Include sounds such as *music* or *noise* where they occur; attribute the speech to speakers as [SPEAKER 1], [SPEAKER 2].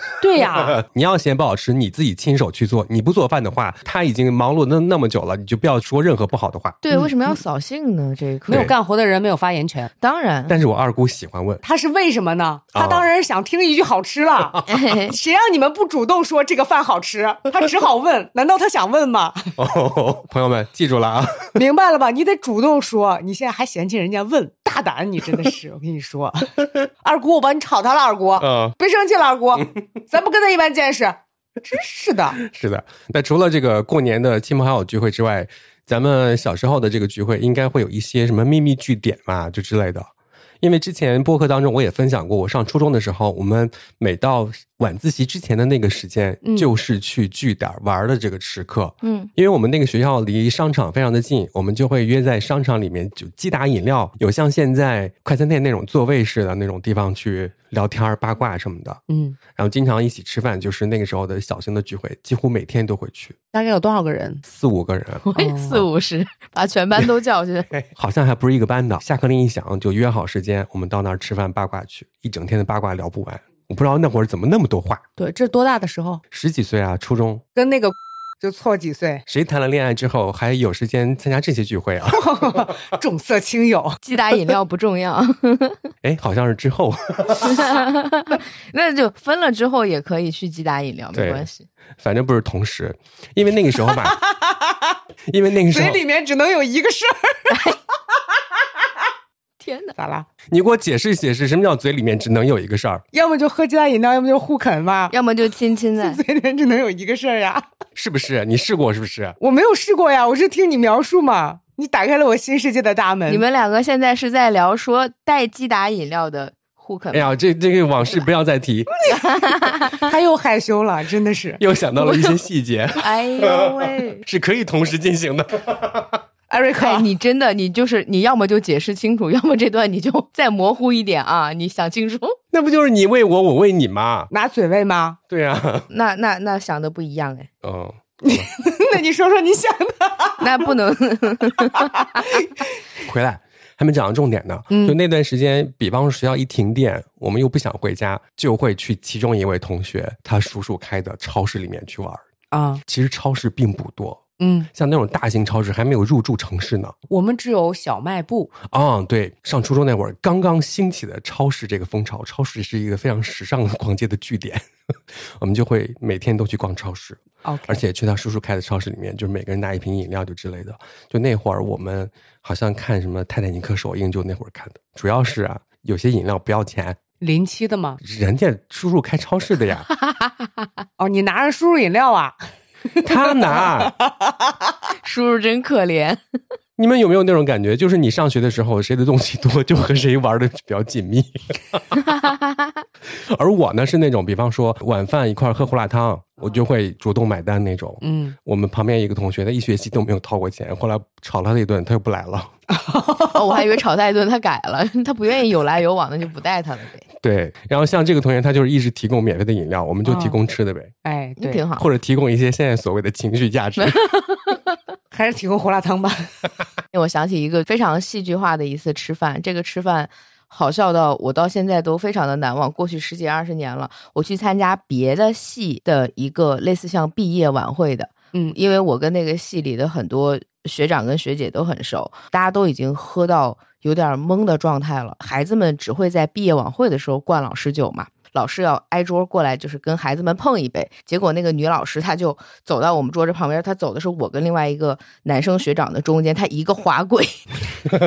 [SPEAKER 1] 对呀、
[SPEAKER 2] *laughs* 你要嫌不好吃，你自己亲手去做。你不做饭的话，他已经忙碌那那么久了，你就不要说任何不好的话。
[SPEAKER 3] 对，为什么要扫兴呢？这一刻
[SPEAKER 1] 没有干活的人没有发言权，
[SPEAKER 3] 当然，
[SPEAKER 2] 但是我二姑喜欢问， *laughs*
[SPEAKER 1] 他是为什么呢？他
[SPEAKER 2] 哦
[SPEAKER 1] 当然是想听一句好吃了。
[SPEAKER 3] *laughs*
[SPEAKER 1] 谁让你们不主动说这个饭好吃？他只好问，难道他想问吗？ *laughs*
[SPEAKER 2] 哦，朋友们记住了啊，
[SPEAKER 1] 明白了吧？你得主动说，你现在还嫌弃人家问，大胆！你真的是，我跟你说， *laughs* 二姑，我帮你炒他了，二姑，
[SPEAKER 2] 嗯，
[SPEAKER 1] 别生气了，二姑，咱不跟他一般见识，真是的。
[SPEAKER 2] 是的。那除了这个过年的亲朋好友聚会之外，咱们小时候的这个聚会应该会有一些什么秘密据点嘛，就之类的。因为之前播客当中我也分享过，我上初中的时候，我们每到晚自习之前的那个时间，
[SPEAKER 1] 嗯
[SPEAKER 2] 就是去据点玩的这个时刻。
[SPEAKER 3] 嗯，
[SPEAKER 2] 因为我们那个学校离商场非常的近，我们就会约在商场里面就击打饮料，有像现在快餐店那种座位式的那种地方去聊天儿八卦什么的，
[SPEAKER 1] 嗯，
[SPEAKER 2] 然后经常一起吃饭，就是那个时候的小型的聚会，几乎每天都会去，
[SPEAKER 1] 大概有多少个人？
[SPEAKER 2] 四五个人，
[SPEAKER 3] 我也四五十，把全班都叫去。 *laughs*
[SPEAKER 2] 好像还不是一个班的。下课铃一响就约好时间，我们到那儿吃饭八卦去，一整天的八卦聊不完。我不知道那会儿怎么那么多话，
[SPEAKER 1] 对，这多大的时候？
[SPEAKER 2] 十几岁啊，初中，
[SPEAKER 1] 跟那个 *laughs* 就错几岁，
[SPEAKER 2] 谁谈了恋爱之后还有时间参加这些聚会啊？ *laughs*
[SPEAKER 1] 重色轻友。
[SPEAKER 3] *laughs* 击打饮料不重要， *laughs*
[SPEAKER 2] 哎，好像是之后。
[SPEAKER 3] 那就分了之后也可以去击打饮料，没
[SPEAKER 2] 对
[SPEAKER 3] 关系。
[SPEAKER 2] 反正不是同时，因为那个时候吧，因为那个时候
[SPEAKER 1] 面只能有一个事儿，
[SPEAKER 3] 天哪，
[SPEAKER 1] 咋啦？
[SPEAKER 2] 你给我解释解释，什么叫嘴里面只能有一个事儿？
[SPEAKER 1] 要么就喝鸡蛋饮料，要么就互啃嘛。，
[SPEAKER 3] 要么就亲亲在
[SPEAKER 1] 嘴里面只能有一个事儿呀。
[SPEAKER 2] 是不是？你试过是不是？
[SPEAKER 1] 我没有试过呀，我是听你描述嘛，你打开了我新世界的大门。
[SPEAKER 3] 你们两个现在是在聊说带击打饮料的互啃
[SPEAKER 2] 哎。呀，这这个往事不要再提，
[SPEAKER 1] 他又害羞了，真的 *laughs* 是。
[SPEAKER 2] 又想到了一些细节，
[SPEAKER 3] 哎呦喂！ *laughs*
[SPEAKER 2] 是可以同时进行的。
[SPEAKER 1] 艾瑞克
[SPEAKER 3] 哎，，你真的，你就是你要么就解释清楚，要么这段你就 *laughs* 再模糊一点啊！你想清楚， *laughs*
[SPEAKER 2] 那不就是你喂我，我喂你吗？
[SPEAKER 1] 拿嘴喂吗？ *laughs*
[SPEAKER 2] 对啊，
[SPEAKER 3] 那那那想的不一样哎， *laughs*
[SPEAKER 2] 嗯，
[SPEAKER 1] 那你说说你想的。
[SPEAKER 3] 那不能 *laughs*
[SPEAKER 2] 回来。还没讲到重点呢，
[SPEAKER 3] 嗯
[SPEAKER 2] 就那段时间，比方说学校一停电，我们又不想回家，就会去其中一位同学他叔叔开的超市里面去玩儿。
[SPEAKER 1] 啊，
[SPEAKER 2] 其实超市并不多，
[SPEAKER 1] 嗯，
[SPEAKER 2] 像那种大型超市还没有入驻城市呢。
[SPEAKER 1] 我们只有小卖部，
[SPEAKER 2] 啊、对，上初中那会儿刚刚兴起的超市这个风潮，超市是一个非常时尚的逛街的据点， *laughs* 我们就会每天都去逛超市，
[SPEAKER 1] OK，
[SPEAKER 2] 而且去他叔叔开的超市里面，就是每个人拿一瓶饮料就之类的。就那会儿我们好像看什么《泰坦尼克》首映，就那会儿看的，主要是啊，有些饮料不要钱，
[SPEAKER 1] 临期的吗？
[SPEAKER 2] 人家叔叔开超市的呀，
[SPEAKER 1] 哦，你拿着输入饮料啊？
[SPEAKER 2] 他拿。
[SPEAKER 3] 叔叔真可怜。
[SPEAKER 2] 你们有没有那种感觉？就是你上学的时候，谁的东西多，就和谁玩的比较紧密。而我呢，是那种，比方说晚饭一块儿喝胡辣汤，我就会主动买单那种。
[SPEAKER 1] 嗯，
[SPEAKER 2] 我们旁边一个同学，他一学期都没有掏过钱，后来吵了他一顿，他又不来了。
[SPEAKER 3] 哦，我还以为炒他一顿，他改了，他不愿意有来有往，那就不带他了呗，
[SPEAKER 2] 对，然后像这个同学，他就是一直提供免费的饮料，我们就提供吃的呗，
[SPEAKER 1] 哎，
[SPEAKER 3] 那
[SPEAKER 1] 对
[SPEAKER 3] 挺，好。
[SPEAKER 2] 或者提供一些现在所谓的情绪价值。
[SPEAKER 1] 还是提供胡辣汤吧。
[SPEAKER 3] 我想起一个非常戏剧化的一次吃饭，这个吃饭。好笑到我到现在都非常的难忘。过去十几二十年了，我去参加别的系的一个类似像毕业晚会的，
[SPEAKER 1] 嗯，
[SPEAKER 3] 因为我跟那个系里的很多学长跟学姐都很熟，大家都已经喝到有点懵的状态了。孩子们只会在毕业晚会的时候灌老师酒嘛，老师要挨桌过来，就是跟孩子们碰一杯。结果那个女老师她就走到我们桌子旁边，她走的是我跟另外一个男生学长的中间，她一个滑跪，